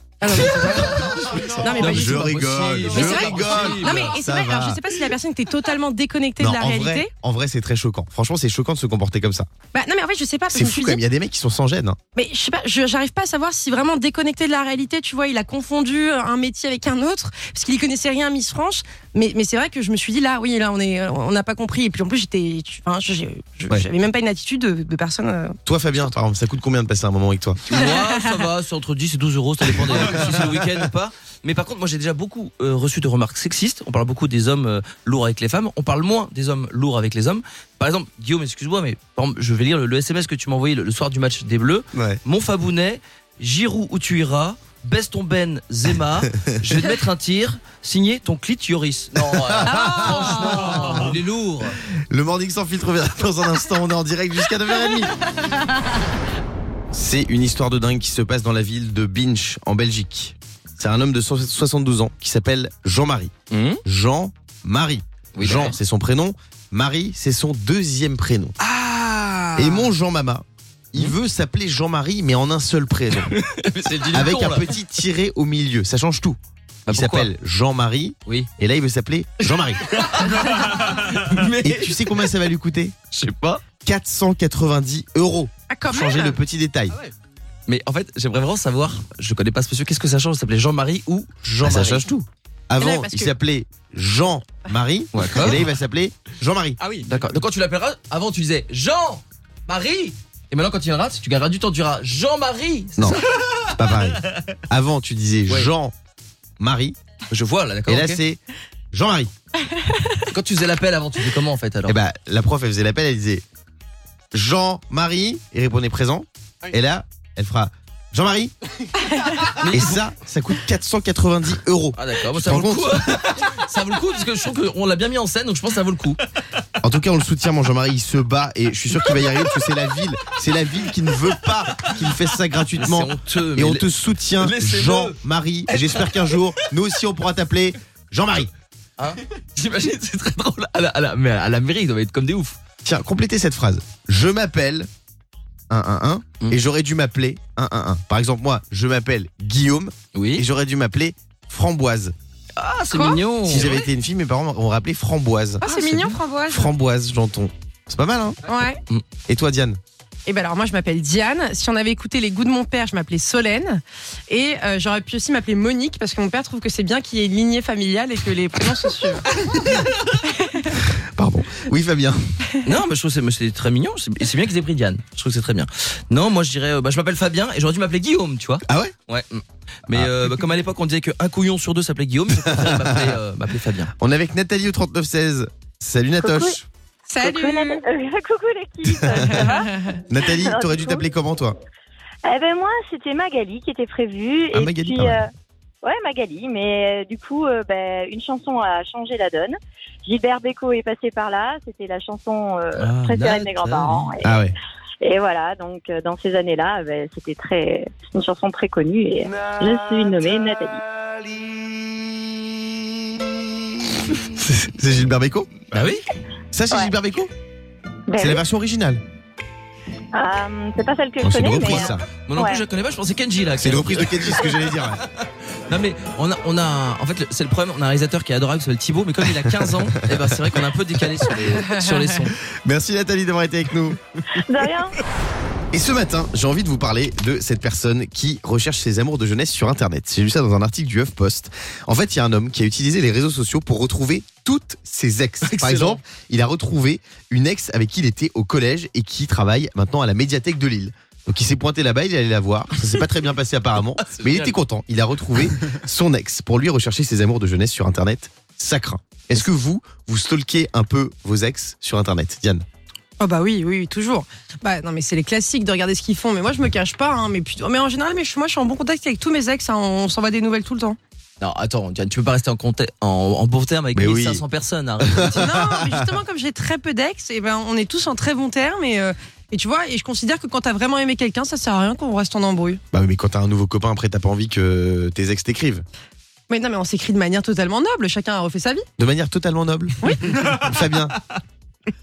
Ah, non, mais c'est vrai. Non, mais pas du je tout. rigole. Mais je c'est vrai- rigole. Non, mais et c'est Ça vrai, va. alors, je sais pas si la personne était totalement déconnectée Non, de la en réalité. vrai, en vrai, c'est très choquant. Franchement, c'est choquant de se comporter comme ça. Bah, non, mais en fait, je sais pas. parce que C'est je me fou suis quand dit, même. Il y a des mecs qui sont sans gêne. hein. Mais je sais pas, je- j'arrive pas à savoir si vraiment déconnecté de la réalité, tu vois, il a confondu euh, un métier avec un autre, parce qu'il y connaissait rien à Miss France. Mais, mais c'est vrai que je me suis dit là, oui, là, on est, euh, on n'a pas compris. Et puis en plus, j'étais, tu- enfin, je- je- je- Ouais. j'avais même pas une attitude de, de personne. euh. Toi, Fabien, par exemple, ça coûte combien de passer un moment avec toi Moi, ça va, c'est entre 10 et 12 euros, ça dépend des, si c'est le week-end ou pas. Mais par contre, moi, j'ai déjà beaucoup euh, reçu de remarques sexistes. On parle beaucoup des hommes euh, lourds avec les femmes. On parle moins des hommes lourds avec les hommes. Par exemple, Guillaume, excuse-moi, mais par exemple, je vais lire le, le SMS que tu m'as envoyé le, le soir du match des Bleus. Ouais. Mon Fabounet, Giroud où tu iras. Baisse ton Ben Zema, je vais te mettre un tir, signé ton clit Yoris. Non, euh, Ah. franchement, il est lourd. Le Morning sans filtre revient dans un instant. On est en direct jusqu'à 9h30. C'est une histoire de dingue qui se passe dans la ville de Binche, en Belgique. C'est un homme de 72 ans qui s'appelle Jean-Marie. Jean-Marie. Oui, Hmm Jean, bah ouais. c'est son prénom. Marie, c'est son deuxième prénom. Ah Et mon Jean-Mama, Hmm. il veut s'appeler Jean-Marie, mais en un seul prénom. avec un petit tiré au milieu. Ça change tout. Bah, il pourquoi s'appelle Jean-Marie. Oui. Et là, il veut s'appeler Jean-Marie. Et tu sais combien ça va lui coûter Je sais pas. 490 euros. Ah, quand même. Changer le petit détail. Ah Mais en fait, j'aimerais vraiment savoir, je connais pas ce monsieur, qu'est-ce que ça change Il s'appelait Jean-Marie ou Ah, Bah, ça Jean-Marie change tout. Mais Avant, non, Eh ben, parce il que- s'appelait Jean-Marie. D'accord. Et là, il va s'appeler Jean-Marie. Ah oui, d'accord. Donc quand tu l'appelleras, avant tu disais Jean-Marie Et maintenant quand tu viendras, tu gagneras du temps, tu diras Jean-Marie Non, c'est pas pareil. Avant, tu disais Ouais. Jean-Marie. Je vois là, d'accord. Et là, ok. c'est Jean-Marie. Quand tu faisais l'appel avant, tu faisais comment en fait alors Et bah, la prof, elle faisait l'appel, elle disait Jean-Marie. Et répondait présent. Et là, elle fera Jean-Marie. Et ça, ça coûte 490 euros. Ah d'accord, bon, Tu ça te vaut le rends coup. ça vaut le coup parce que je trouve qu'on l'a bien mis en scène, donc je pense que ça vaut le coup. En tout cas, on le soutient, mon Jean-Marie. Il se bat et je suis sûr qu'il va y arriver parce que c'est la ville. C'est la ville qui ne veut pas qu'il fasse ça C'est gratuitement. honteux. mais Et on le- te soutient, Laissez-le. Jean-Marie. Et J'espère qu'un jour, nous aussi, on pourra t'appeler Jean-Marie. J'imagine, c'est très drôle. À la, à la- mais à la mairie, ils doivent être comme des oufs. Tiens, complétez cette phrase. Je m'appelle 111 Mm. et j'aurais dû m'appeler 111. Par exemple, moi, je m'appelle Guillaume et Oui. j'aurais dû m'appeler Framboise. Ah, c'est Quoi mignon. Si j'avais été une fille, mes parents m'auraient appelé Framboise. Ah, c'est c'est mignon, framboise. Framboise, j'entends. C'est pas mal, hein Ouais. Et toi, Diane Et ben alors moi je m'appelle Diane. Si on avait écouté les goûts de mon père, je m'appelais Solène. Et euh, j'aurais pu aussi m'appeler Monique parce que mon père trouve que c'est bien qu'il y ait une lignée familiale et que les prénoms se suivent. Pardon. Oui, Fabien. Non, mais je trouve que c'est- mais c'est très mignon. C'est et c'est bien qu'ils aient pris Diane. Je trouve que c'est très bien. Non, moi je dirais, euh, bah, je m'appelle Fabien et j'aurais dû m'appeler Guillaume, tu vois. Ah ouais Ouais. mm. Mais Ah. euh, bah, comme à l'époque on disait qu'un couillon sur deux s'appelait Guillaume, je préférais m'appeler euh, m'appeler Fabien. On est avec Nathalie au 3916. Salut Natoche. Salut. Coucou, Nat- euh, coucou l'équipe, ça va Nathalie, Alors, t'aurais du dû coup t'appeler comment toi Eh ben moi, c'était Magali qui était prévue. Ah, et Magali, puis, pas mal. euh, ouais, Magali, mais euh, du coup, euh, ben, une chanson a changé la donne. Gilbert Bécaud est passé par là, c'était la chanson euh, Ah, préférée de Nathalie. mes grands-parents. Et, Ah ouais. et voilà, donc euh, dans ces années-là, ben, c'était très, c'est une chanson très connue. Et, Je suis nommée Nathalie. C'est c'est Gilbert Bécaud Bah oui. Ça, c'est Ouais. Gilbert Bécaud ben, C'est la version originale. euh, c'est pas celle que Oh, je c'est une connais, reprise, mais, euh, ça. Moi non plus Ouais. je la connais pas, je pensais Kenji là. C'est une reprise de Kenji, ce que j'allais dire. ouais. Non mais on a, on a en fait le- c'est le problème, on a un réalisateur qui est adorable, qui s'appelle Thibaut, mais comme il a 15 ans, eh ben, c'est vrai qu'on a un peu décalé sur les, sur les sons. Merci Nathalie d'avoir été avec nous. euh, de rien. Et ce matin, j'ai envie de vous parler de cette personne qui recherche ses amours de jeunesse sur Internet. J'ai lu ça dans un article du HuffPost. En fait, il y a un homme qui a utilisé les réseaux sociaux pour retrouver toutes ses ex. Par Excellent. exemple, il a retrouvé une ex avec qui il était au collège et qui travaille maintenant à la médiathèque de Lille. Donc il s'est pointé là-bas, il est allé la voir. Ça s'est pas très bien passé apparemment, Ah, c'est mais il génial. était content. Il a retrouvé son ex. Pour lui, rechercher ses amours de jeunesse sur Internet, ça craint. Est-ce que vous, vous stalkez un peu vos ex sur Internet, Diane Oh bah oui, oui, oui, toujours. Bah non mais c'est les classiques de regarder ce qu'ils font. Mais moi je me cache pas. hein, mais putain- mais en général, mais je- moi je suis en bon contact avec tous mes ex. hein, on s'en va des nouvelles tout le temps. Non, attends, Diane, tu peux pas rester en, contact, en, en bon terme avec Mais oui. 1500 personnes. hein. arrête. non, mais justement comme j'ai très peu d'ex, et ben on est tous en très bon terme. Et, euh, et tu vois, et je considère que quand t'as vraiment aimé quelqu'un, ça sert à rien qu'on reste en embrouille. Bah oui, mais quand t'as un nouveau copain, après t'as pas envie que tes ex t'écrivent. Mais non, mais on s'écrit de manière totalement noble. Chacun a refait sa vie. De manière totalement noble. Oui. Fabien,